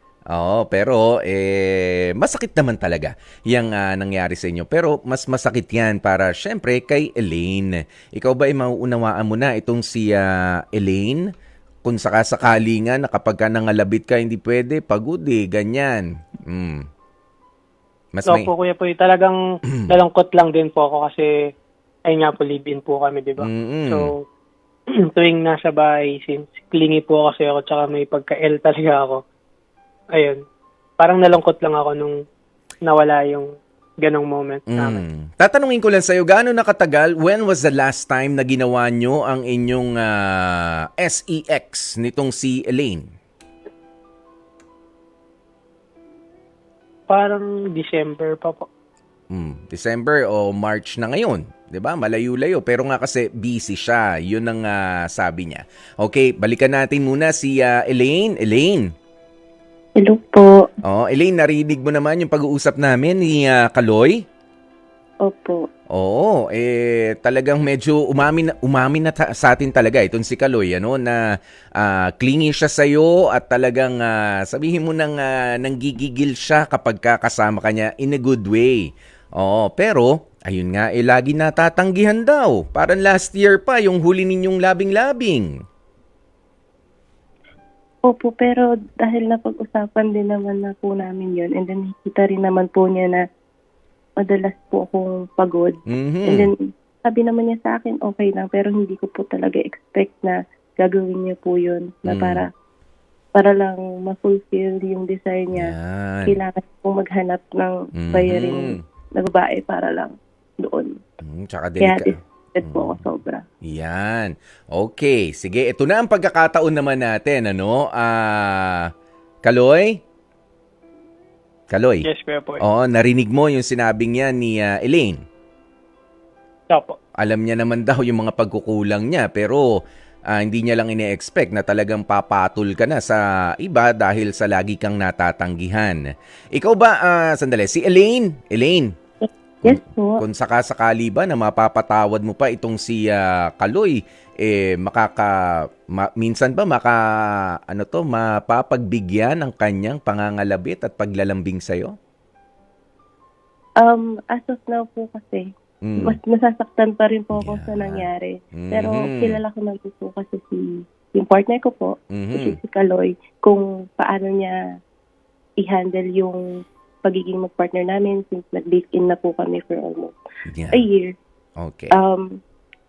Oo, pero eh, masakit naman talaga yung ah, nangyari sa inyo. Pero mas masakit yan para syempre kay Elaine. Ikaw ba ay mauunawaan mo na itong si ah, Elaine? Kung sakasakali nga na kapag ka nangalabit ka, hindi pwede, pagod eh, ganyan. Mm. Mas So may... po kuya po, talagang nalungkot lang din po ako kasi ay nga po live-in po kami, di ba? Mm-mm. So, tuwing nasa bahay, since clingy po kasi ako tsaka may pagka-L talaga ako, ayun, parang nalungkot lang ako nung nawala yung ganong moment namin. Mm. Tatanungin ko lang sa'yo, gaano nakatagal, when was the last time na ginawa nyo ang inyong ah, SEX nitong si Elaine? Parang December pa po. Mm, December o March na ngayon. 'di ba? Malayo-layo pero nga kasi busy siya. 'Yun ang ah, sabi niya. Okay, balikan natin muna si ah, Elaine. Elaine. Hello po. Oh, Elaine, narinig mo naman yung pag-uusap namin ni ah, Kaloy? Opo. Oo, eh talagang medyo umamin umamin na ta- sa atin talaga itong si Kaloy ano na ah, clingy siya sa at talagang ah, sabihin mo nang ah, nanggigigil siya kapag ka kasama ka niya in a good way. Oo, pero ayun nga eh lagi natatanggihan daw. Parang last year pa yung huli ninyong labing-labing. Opo, pero dahil napag-usapan din naman na po namin yon and then nakita rin naman po niya na madalas po akong pagod. Mhm. And then, sabi naman niya sa akin, okay lang, pero hindi ko po talaga expect na gagawin niya po yun na Mm. para para lang ma-fulfill yung desire niya. Yan. Kailangan po maghanap ng Mhm. bayaring na babae para lang doon. Mm, tsaka Kaya delika- disappointed po ako sobra. Yan. Okay. Sige, ito na ang pagkakataon naman natin, ano? Ah, Kaloy? Kaloy? Yes, kuya. Oo, narinig mo yung sinabing yan ni ah, Elaine. Opo. Alam niya naman daw yung mga pagkukulang niya pero ah, hindi niya lang ine-expect na talagang papatol ka na sa iba dahil sa lagi kang natatanggihan. Ikaw ba, ah, sandali, si Elaine? Elaine, Yes po. kung sakasakali ba na mapapatawad mo pa itong si ah, Kaloy, eh makaka ma- minsan ba maka ano to mapapagbigyan ng kanyang pangangalabit at paglalambing sa Um, as of now po kasi, Mm. mas nasasaktan pa rin po ako sa Yeah. nangyari. Pero Mhm. kilala ko naman po kasi si yung partner ko po, Mhm. is si Kaloy, kung paano niya i-handle yung pagiging mag-partner namin since nag-live-in na po kami for almost Yeah. a year. Okay. Um,